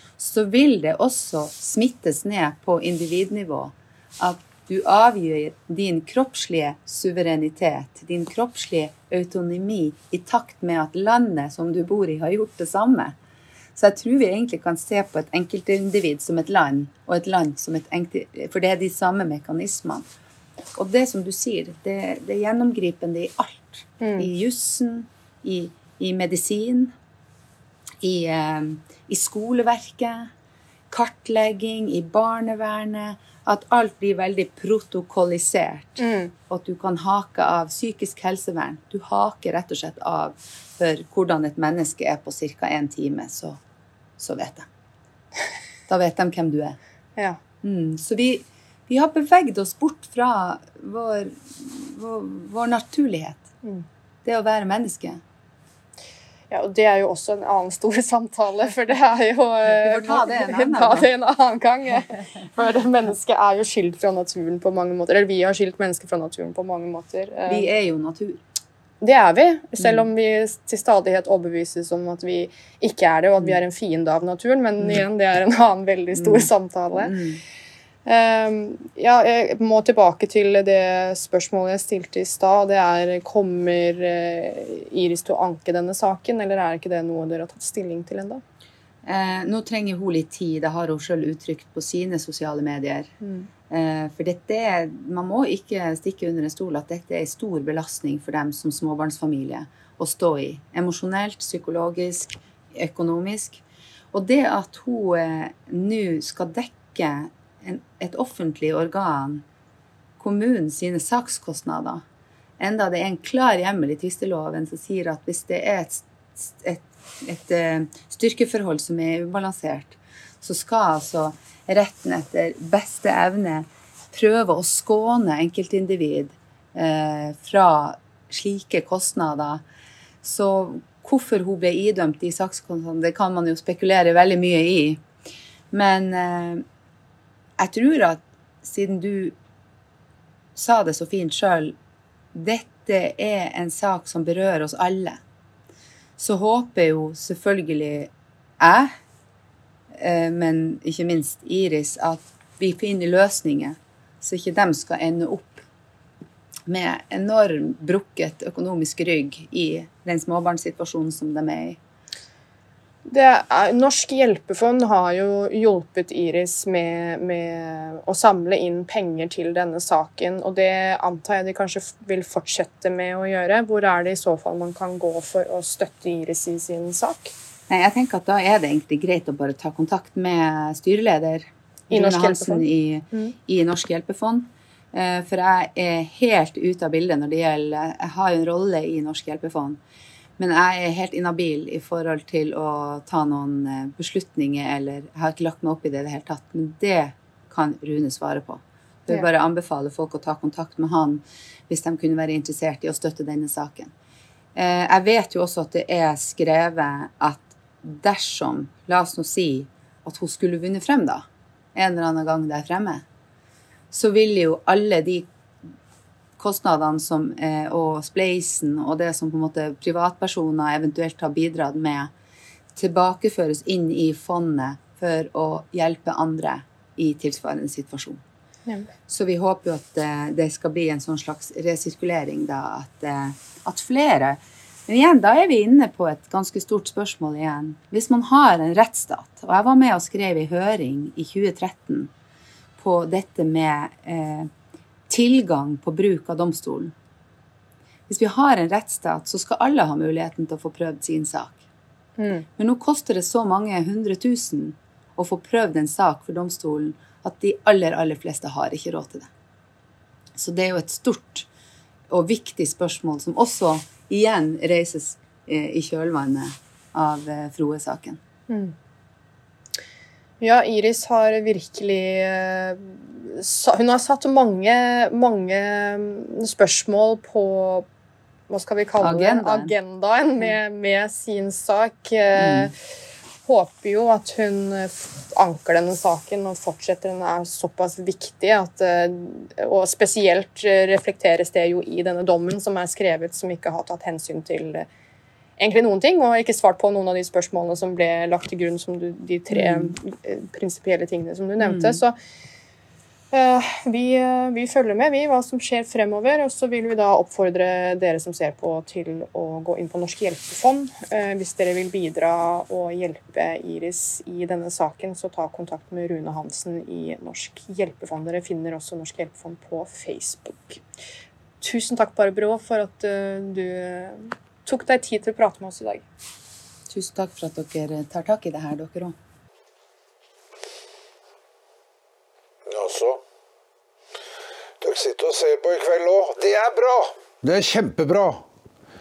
så vil det også smittes ned på individnivå. At du avgir din kroppslige suverenitet, din kroppslige autonomi, i takt med at landet som du bor i, har gjort det samme. Så jeg tror vi egentlig kan se på et enkeltindivid som et land, og et land som et enkelt For det er de samme mekanismene. Og det som du sier, det, det er gjennomgripende i alt. I jussen, i, i medisin, i, eh, i skoleverket, kartlegging, i barnevernet. At alt blir veldig protokollisert. Og at du kan hake av psykisk helsevern. Du haker rett og slett av for hvordan et menneske er på ca. én time, så, så vet de. Da vet de hvem du er. Ja. Mm, så vi, vi har beveget oss bort fra vår, vår, vår naturlighet. Mm. Det å være menneske. Ja, og Det er jo også en annen stor samtale, for det er jo Vi får ta det en annen ta det en annen gang. For mennesket er jo skilt fra naturen på mange måter. Eller vi har skilt mennesket fra naturen på mange måter. Eh, Vi er jo natur. Det er vi, Mm. selv om vi til stadighet overbevises om at vi ikke er det, og at vi er en fiende av naturen. Men igjen, det er en annen veldig stor samtale. Mm. Um, ja, jeg må tilbake til det spørsmålet jeg stilte i stad. Det er kommer eh, Iris til å anke denne saken, eller er ikke det noe dere har tatt stilling til ennå? Eh, nå trenger hun litt tid, det har hun sjøl uttrykt på sine sosiale medier. Eh, for dette er, man må ikke stikke under en stol at dette er en stor belastning for dem som småbarnsfamilie å stå i. Emosjonelt, psykologisk, økonomisk. Og det at hun eh, nå skal dekke en, et offentlig organ, kommunen sine sakskostnader, enda det er en klar hjemmel i tvisteloven som sier at hvis det er et, et, et eh, styrkeforhold som er ubalansert, så skal altså retten etter beste evne prøve å skåne enkeltindivid eh, fra slike kostnader. Så hvorfor hun ble idømt de sakskostnadene, det kan man jo spekulere veldig mye i. Men eh, jeg tror at siden du sa det så fint sjøl, dette er en sak som berører oss alle, så håper jo selvfølgelig jeg, eh, men ikke minst Iris, at vi finner løsninger, så ikke de skal ende opp med enorm brukket økonomisk rygg i den småbarnssituasjonen som de er i. Det er, Norsk hjelpefond har jo hjulpet Iris med, med å samle inn penger til denne saken, og det antar jeg de kanskje vil fortsette med å gjøre. Hvor er det i så fall man kan gå for å støtte Iris i sin sak? Nei, jeg tenker at Da er det egentlig greit å bare ta kontakt med styreleder I Norsk Hansen Hjelpefond? i, i Norsk Hjelpefond. Eh, For jeg er helt ute av bildet når det gjelder Jeg har jo en rolle i Norsk Hjelpefond, men jeg er helt inhabil i forhold til å ta noen eh, beslutninger, eller Jeg har ikke lagt meg opp i det i det hele tatt, men det kan Rune svare på. Jeg vil bare anbefale folk å ta kontakt med han hvis de kunne være interessert i å støtte denne saken. Eh, Jeg vet jo også at det er skrevet at dersom, la oss nå si, at hun skulle vunnet frem da, en eller annen gang der fremme, så ville jo alle de kostnadene som, eh, og spleisen og det som på en måte privatpersoner eventuelt har bidratt med, tilbakeføres inn i fondet for å hjelpe andre i tilsvarende situasjon. Så vi håper jo at eh, det skal bli en sånn slags resirkulering, da, at, eh, at flere Men igjen, da er vi inne på et ganske stort spørsmål igjen. Hvis man har en rettsstat, og jeg var med og skrev i høring i 2013 på dette med eh, tilgang på bruk av domstolen. Hvis vi har en rettsstat, så skal alle ha muligheten til å få prøvd sin sak. Men nå koster det så mange hundre tusen å få prøvd en sak for domstolen at de aller, aller fleste har ikke råd til det. Så det er jo et stort og viktig spørsmål som også igjen reises eh, i kjølvannet av eh, Froe-saken. Ja, Iris har virkelig eh, Hun har satt mange, mange mm, spørsmål på hva skal vi kalle det? Agendaen. Agendaen med, med sin sak. Mm. Håper jo at hun eh, anker denne saken og fortsetter. Den er såpass viktig at eh, Og spesielt eh, reflekteres det jo i denne dommen som er skrevet, som ikke har tatt hensyn til eh, egentlig noen ting, og ikke svart på noen av de spørsmålene som ble lagt til grunn som du, de tre mm. prinsipielle tingene som du nevnte. Så uh, vi, eh, vi følger med vi, hva som skjer fremover, og så vil vi da oppfordre dere som ser på til å gå inn på Norsk hjelpefond. Uh, hvis dere vil bidra og hjelpe Iris i denne saken, så ta kontakt med Rune Hansen i Norsk hjelpefond. Dere finner også Norsk hjelpefond på Facebook. Tusen takk, Barbro, for at du tok deg tid til å prate med oss i dag. Tusen takk for at dere tar tak i det her, dere òg. Jaså? Dere sitter og ser på i kveld òg. Det er bra! Det er kjempebra.